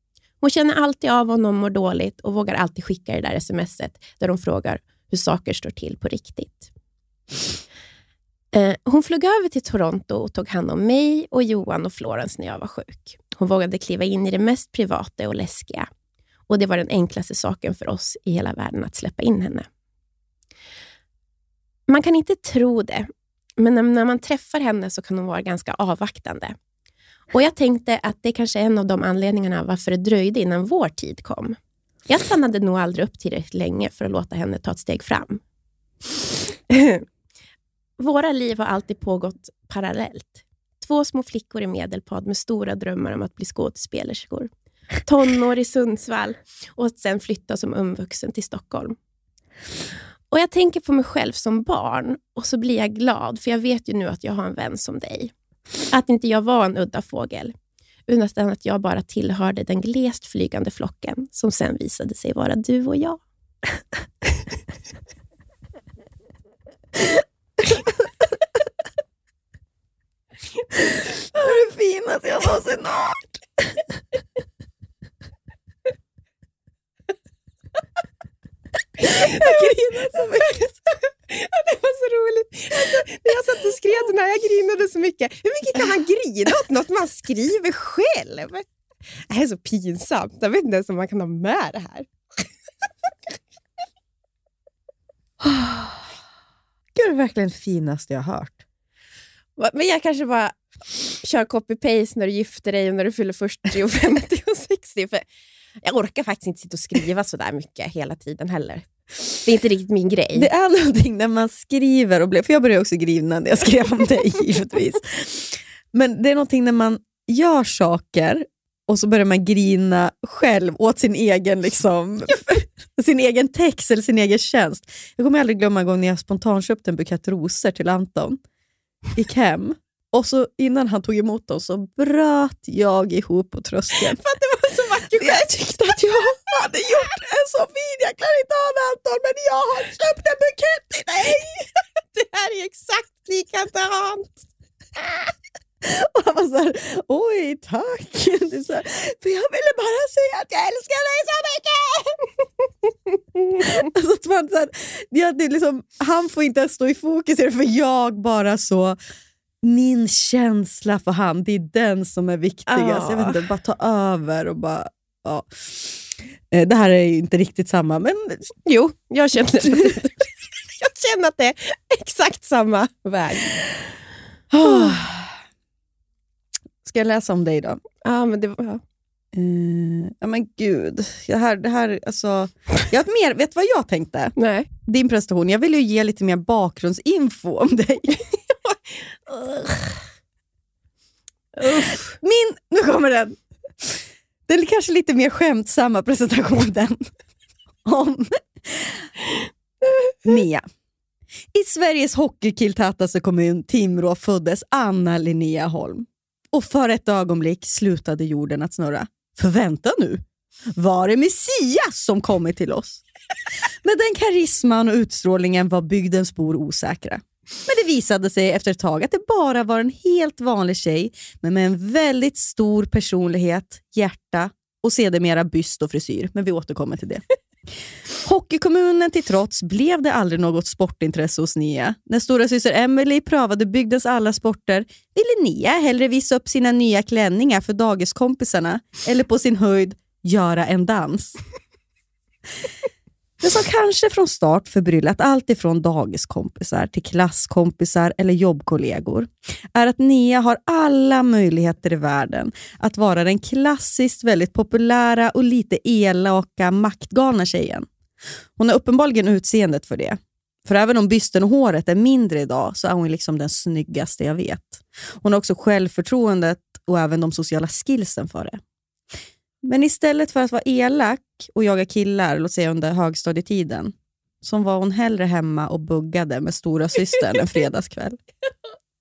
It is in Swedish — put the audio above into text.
Hon känner alltid av om någon mår dåligt och vågar alltid skicka det där smset där hon frågar hur saker står till på riktigt. Eh, Hon flög över till Toronto och tog hand om mig och Johan och Florence när jag var sjuk. Hon vågade kliva in i det mest privata och läskiga. Och Det var den enklaste saken för oss i hela världen att släppa in henne. Man kan inte tro det, men när, när man träffar henne så kan hon vara ganska avvaktande. Och Jag tänkte att det kanske är en av de anledningarna varför det dröjde innan vår tid kom. Jag stannade nog aldrig upp tillräckligt länge för att låta henne ta ett steg fram. Våra liv har alltid pågått parallellt. Två små flickor i Medelpad med stora drömmar om att bli skådespelerskor. Tonår i Sundsvall och att sen flytta som ungvuxen till Stockholm. Och Jag tänker på mig själv som barn och så blir jag glad, för jag vet ju nu att jag har en vän som dig. Att inte jag var en udda fågel, utan att jag bara tillhörde den glest flygande flocken som sen visade sig vara du och jag. Det är det finaste jag någonsin hört. Jag grinade så mycket. Det var så roligt. Alltså, när jag satt och skrev den här, jag grinade så mycket. Hur mycket kan man grina åt något man skriver själv? Det här är så pinsamt. Jag vet inte ens om man kan ha med det här. Gud, det är verkligen det finaste jag har hört. Men jag kanske bara kör copy-paste när du gifter dig och när du fyller 40 och 50 och 60. För jag orkar faktiskt inte sitta och skriva så där mycket hela tiden heller. Det är inte riktigt min grej. Det är någonting när man skriver, och blir, för jag började också grina när jag skrev om dig givetvis. Men det är någonting när man gör saker och så börjar man grina själv åt sin egen, liksom, sin egen text eller sin egen tjänst. Jag kommer aldrig glömma en gång när jag spontanköpte en bukett rosor till Anton. Gick hem och så innan han tog emot dem så bröt jag ihop på tröskeln. För att det var så vackert. Jag tyckte att jag hade gjort en så fin, jag klarar inte av Anton, men jag har köpt en bukett till dig! Det här är exakt likadant. Och han var såhär, oj tack. Det så här, för jag ville bara säga att jag älskar dig så mycket! alltså, man, så här, ja, det är liksom, han får inte ens stå i fokus, för jag bara så min känsla för han, det är den som är viktigast. Jag vet inte, bara ta över och bara... Ja. Eh, Det här är ju inte riktigt samma, men Jo, jag känner. Jag känner att det är exakt samma väg. Ah. Ska jag läsa om dig då? Ja, men det var... Ja. Eh, ja men gud. Det här, det här, alltså, jag har mer, vet du vad jag tänkte? Nej. Din prestation. Jag vill ju ge lite mer bakgrundsinfo om dig. Min, nu kommer den. Den kanske lite mer skämtsamma presentationen om Nia. I Sveriges hockeykilltätaste kommun Timrå föddes Anna Linnea Holm. Och för ett ögonblick slutade jorden att snurra. För vänta nu, var det Messias som kommit till oss? Med den karisman och utstrålningen var bygdens bor osäkra. Men det visade sig efter ett tag att det bara var en helt vanlig tjej men med en väldigt stor personlighet, hjärta och sedermera byst och frisyr. Men vi återkommer till det. Hockeykommunen till trots blev det aldrig något sportintresse hos Nia. När stora syster Emily prövade bygdens alla sporter ville Nia hellre visa upp sina nya klänningar för dagiskompisarna eller på sin höjd göra en dans. Det som kanske från start förbryllat allt ifrån dagiskompisar till klasskompisar eller jobbkollegor är att Nia har alla möjligheter i världen att vara den klassiskt väldigt populära och lite elaka maktgalna tjejen. Hon har uppenbarligen utseendet för det. För även om bysten och håret är mindre idag så är hon liksom den snyggaste jag vet. Hon har också självförtroendet och även de sociala skillsen för det. Men istället för att vara elak och jaga killar, låt säga under högstadietiden, så var hon hellre hemma och buggade med stora systern en fredagskväll.